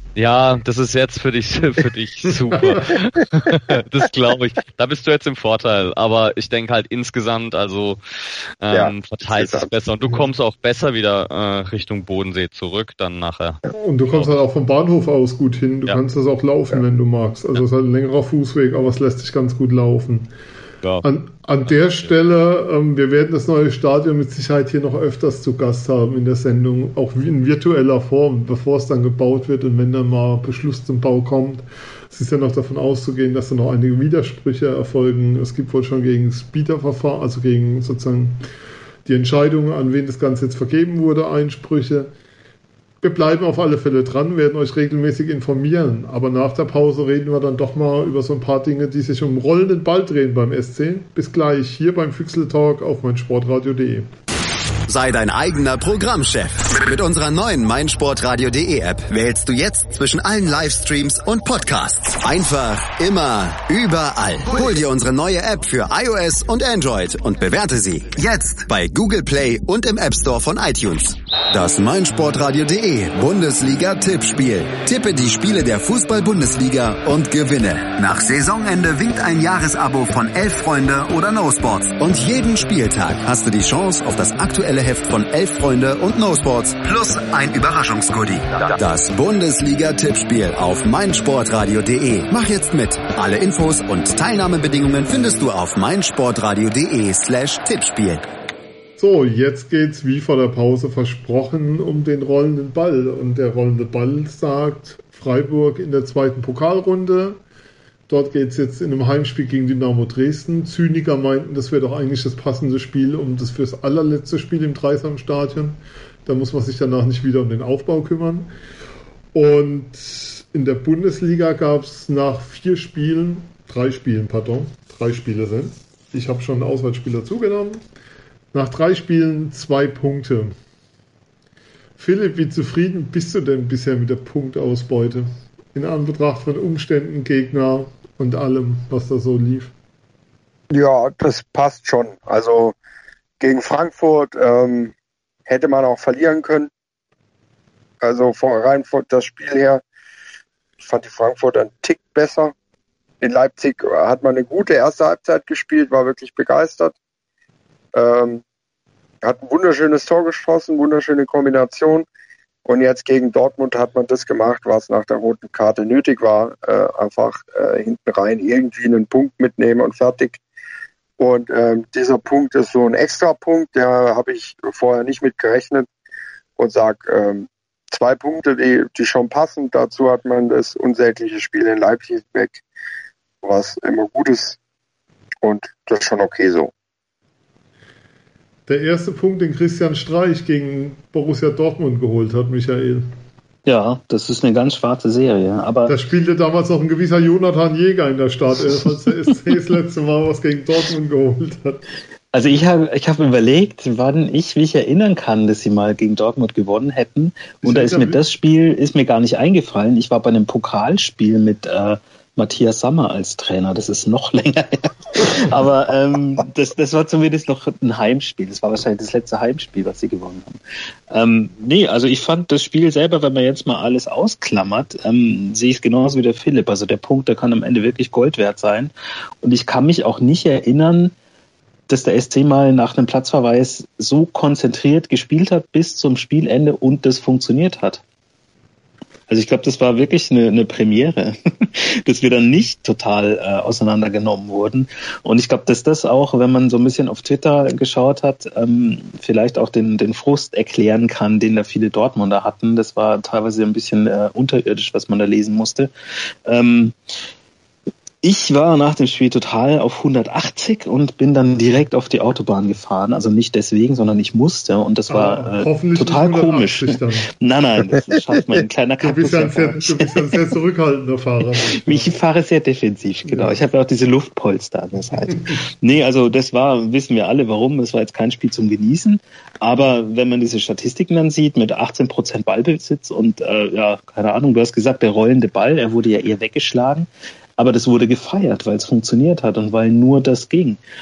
Ja, das ist jetzt für dich, für dich super. das glaube ich. Da bist du jetzt im Vorteil. Aber ich denke halt insgesamt, also ähm, ja, verteilt es besser. Und du kommst auch besser wieder äh, Richtung Bodensee zurück dann nachher. Und du kommst halt auch vom Bahnhof aus gut hin. Du ja. kannst das auch laufen, ja. wenn du magst. Also es ist halt ein längerer Fußweg, aber es lässt sich ganz gut laufen. An, an der Stelle, ähm, wir werden das neue Stadion mit Sicherheit hier noch öfters zu Gast haben in der Sendung, auch in virtueller Form, bevor es dann gebaut wird und wenn dann mal Beschluss zum Bau kommt. Es ist ja noch davon auszugehen, dass da noch einige Widersprüche erfolgen. Es gibt wohl schon gegen das Bieterverfahren, also gegen sozusagen die Entscheidungen, an wen das Ganze jetzt vergeben wurde, Einsprüche. Wir bleiben auf alle Fälle dran, werden euch regelmäßig informieren. Aber nach der Pause reden wir dann doch mal über so ein paar Dinge, die sich um rollenden Ball drehen beim SC. Bis gleich hier beim Füchsel Talk auf meinsportradio.de. Sei dein eigener Programmchef. Mit unserer neuen meinsportradio.de App wählst du jetzt zwischen allen Livestreams und Podcasts. Einfach, immer, überall. Hol dir unsere neue App für iOS und Android und bewerte sie jetzt bei Google Play und im App Store von iTunes. Das meinsportradio.de Bundesliga-Tippspiel. Tippe die Spiele der Fußball-Bundesliga und gewinne. Nach Saisonende winkt ein Jahresabo von Elf Freunde oder No Sports. Und jeden Spieltag hast du die Chance auf das aktuelle Heft von Elf Freunde und No Sports plus ein Überraschungsgoodie. Das Bundesliga-Tippspiel auf meinsportradio.de. Mach jetzt mit. Alle Infos und Teilnahmebedingungen findest du auf meinsportradio.de slash Tippspiel. So, jetzt geht's wie vor der Pause versprochen um den rollenden Ball. Und der rollende Ball sagt Freiburg in der zweiten Pokalrunde. Dort geht's jetzt in einem Heimspiel gegen Dynamo Dresden. Zyniker meinten, das wäre doch eigentlich das passende Spiel um das fürs allerletzte Spiel im Dreisamstadion. Da muss man sich danach nicht wieder um den Aufbau kümmern. Und in der Bundesliga gab's nach vier Spielen, drei Spielen, pardon, drei Spiele sind. Ich habe schon einen Auswärtsspieler zugenommen. Nach drei Spielen zwei Punkte. Philipp, wie zufrieden bist du denn bisher mit der Punktausbeute? In Anbetracht von Umständen, Gegner und allem, was da so lief. Ja, das passt schon. Also gegen Frankfurt ähm, hätte man auch verlieren können. Also von rein von das Spiel her, ich fand die Frankfurt einen Tick besser. In Leipzig hat man eine gute erste Halbzeit gespielt, war wirklich begeistert. Ähm, hat ein wunderschönes Tor geschossen, wunderschöne Kombination. Und jetzt gegen Dortmund hat man das gemacht, was nach der roten Karte nötig war. Äh, einfach äh, hinten rein irgendwie einen Punkt mitnehmen und fertig. Und ähm, dieser Punkt ist so ein extra Punkt, der habe ich vorher nicht mit gerechnet und sag ähm, zwei Punkte, die, die schon passen. Dazu hat man das unsägliche Spiel in Leipzig weg, was immer gut ist. Und das ist schon okay so. Der erste Punkt, den Christian Streich gegen Borussia Dortmund geholt hat, Michael. Ja, das ist eine ganz schwarze Serie. Aber da spielte damals noch ein gewisser Jonathan Jäger in der Startelf, als der SC das letzte Mal was gegen Dortmund geholt hat. Also ich habe ich hab überlegt, wann ich mich erinnern kann, dass sie mal gegen Dortmund gewonnen hätten. Und da ist mir das Spiel ist mir gar nicht eingefallen. Ich war bei einem Pokalspiel mit äh, Matthias Sammer als Trainer. Das ist noch länger her. Aber ähm, das, das war zumindest noch ein Heimspiel. Das war wahrscheinlich das letzte Heimspiel, was sie gewonnen haben. Ähm, nee, also ich fand das Spiel selber, wenn man jetzt mal alles ausklammert, ähm, sehe ich es genauso wie der Philipp. Also der Punkt, der kann am Ende wirklich Gold wert sein. Und ich kann mich auch nicht erinnern, dass der SC mal nach einem Platzverweis so konzentriert gespielt hat bis zum Spielende und das funktioniert hat. Also ich glaube, das war wirklich eine, eine Premiere, dass wir dann nicht total äh, auseinandergenommen wurden. Und ich glaube, dass das auch, wenn man so ein bisschen auf Twitter geschaut hat, ähm, vielleicht auch den, den Frust erklären kann, den da viele Dortmunder hatten. Das war teilweise ein bisschen äh, unterirdisch, was man da lesen musste. Ähm, ich war nach dem Spiel total auf 180 und bin dann direkt auf die Autobahn gefahren. Also nicht deswegen, sondern ich musste und das war ah, äh, total komisch. Nein, nein, das schafft mein kleiner du bist, ja ein sehr, du bist ein sehr zurückhaltender Fahrer. ich fahre sehr defensiv, genau. Ich habe ja auch diese Luftpolster an der Seite. nee, also das war, wissen wir alle warum, das war jetzt kein Spiel zum Genießen. Aber wenn man diese Statistiken dann sieht mit 18 Prozent Ballbesitz und äh, ja, keine Ahnung, du hast gesagt, der rollende Ball, er wurde ja eher weggeschlagen. Aber das wurde gefeiert, weil es funktioniert hat und weil nur das ging.